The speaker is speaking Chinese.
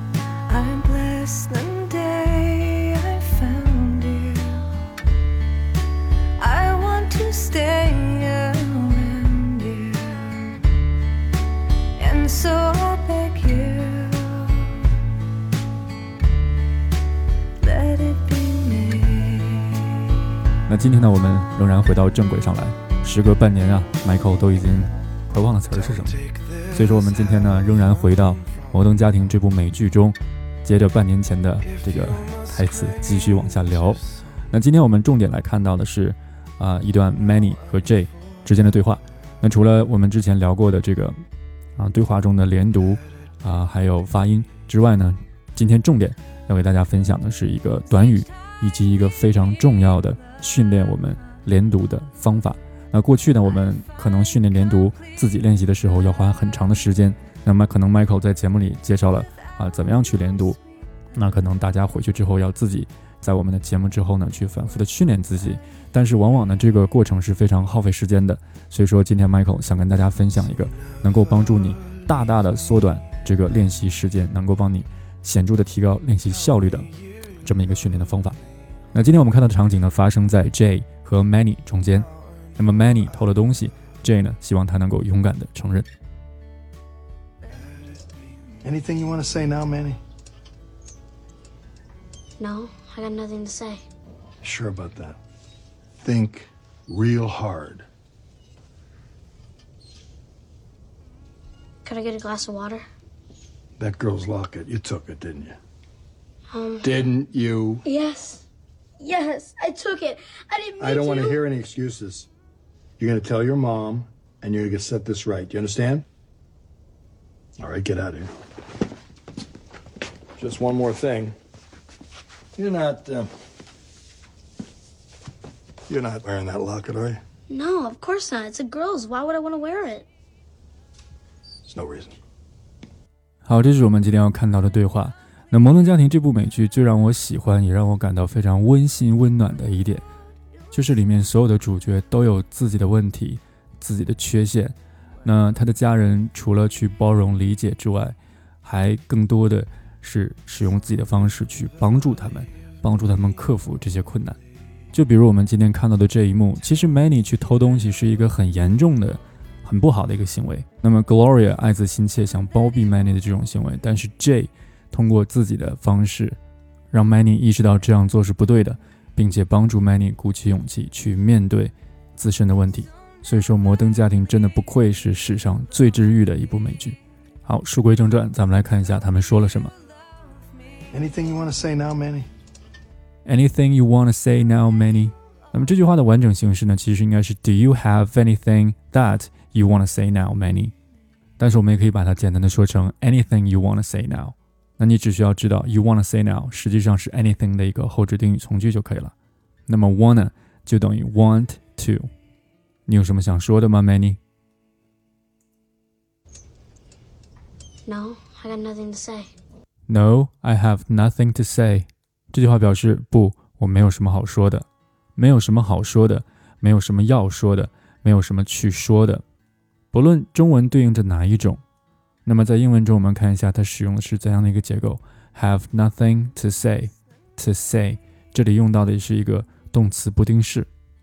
I'm blessed the day I found you. I want to stay around you, and so I beg you, let it be me. 那今天呢，我们仍然回到正轨上来。时隔半年啊，Michael 都已经快忘了词儿是什么，所以说我们今天呢，仍然回到《摩登家庭》这部美剧中，接着半年前的这个台词继续往下聊。那今天我们重点来看到的是啊、一段 Many 和 Jay 之间的对话。那除了我们之前聊过的这个啊、对话中的连读啊、还有发音之外呢，今天重点要给大家分享的是一个短语以及一个非常重要的训练我们连读的方法。那过去呢，我们可能训练连读自己练习的时候要花很长的时间。那么可能 Michael 在节目里介绍了啊怎么样去连读，那可能大家回去之后要自己在我们的节目之后呢去反复的训练自己。但是往往呢这个过程是非常耗费时间的。所以说今天 Michael 想跟大家分享一个能够帮助你大大的缩短这个练习时间，能够帮你显著的提高练习效率的这么一个训练的方法。那今天我们看到的场景呢，发生在 Jay 和 Many 中间。那么 Manny 偷了东西，J 呢希望他能够勇敢的承认。Anything you want to say now, Manny? No, I got nothing to say. Sure about that. Think real hard. Could I get a glass of water? That girl's locket. You took it, didn't you? Um. Didn't you? Yes. Yes, I took it. I didn't I don't want to hear any excuses. You're going to tell your mom, and you're going to set this right. You understand? All right, get out of here. Just one more thing. You're not. Uh, you're not wearing that locket, are you? No, of course not. It's a girl's. Why would I want to wear it? There's no reason. 好，这是我们今天要看到的对话。那《摩登家庭》这部美剧最让我喜欢，也让我感到非常温馨温暖的一点，就是里面所有的主角都有自己的问题、自己的缺陷。那他的家人除了去包容理解之外，还更多的是使用自己的方式去帮助他们，帮助他们克服这些困难。就比如我们今天看到的这一幕，其实 Many 去偷东西是一个很严重的、很不好的一个行为。那么 Gloria 爱子心切想包庇 Many 的这种行为，但是 J 通过自己的方式，让 Many 意识到这样做是不对的，并且帮助 Manny 鼓起勇气去面对自身的问题。所以说，《摩登家庭》真的不愧是史上最治愈的一部美剧。好，书归正传，咱们来看一下他们说了什么。Anything you want to say now, Manny? Anything you want to say now, Manny？那么这句话的完整形式呢，其实应该是 Do you have anything that you want to say now, Manny？但是我们也可以把它简单的说成 Anything you want to say now。那你只需要知道 you want to say now 实际上是 anything 的一个后置定语从句就可以了。那么 wanna 就等于 want to。你有什么想说的吗，Manny？No, I got nothing to say. No, I have nothing to say。这句话表示不，我没有什么好说的，没有什么好说的，没有什么要说的，没有什么去说的。不论中文对应着哪一種，那么在英文中，我们看一下它使用的是怎样的一个结构。Have nothing to say。To say 这里用到的是一个动词不定式，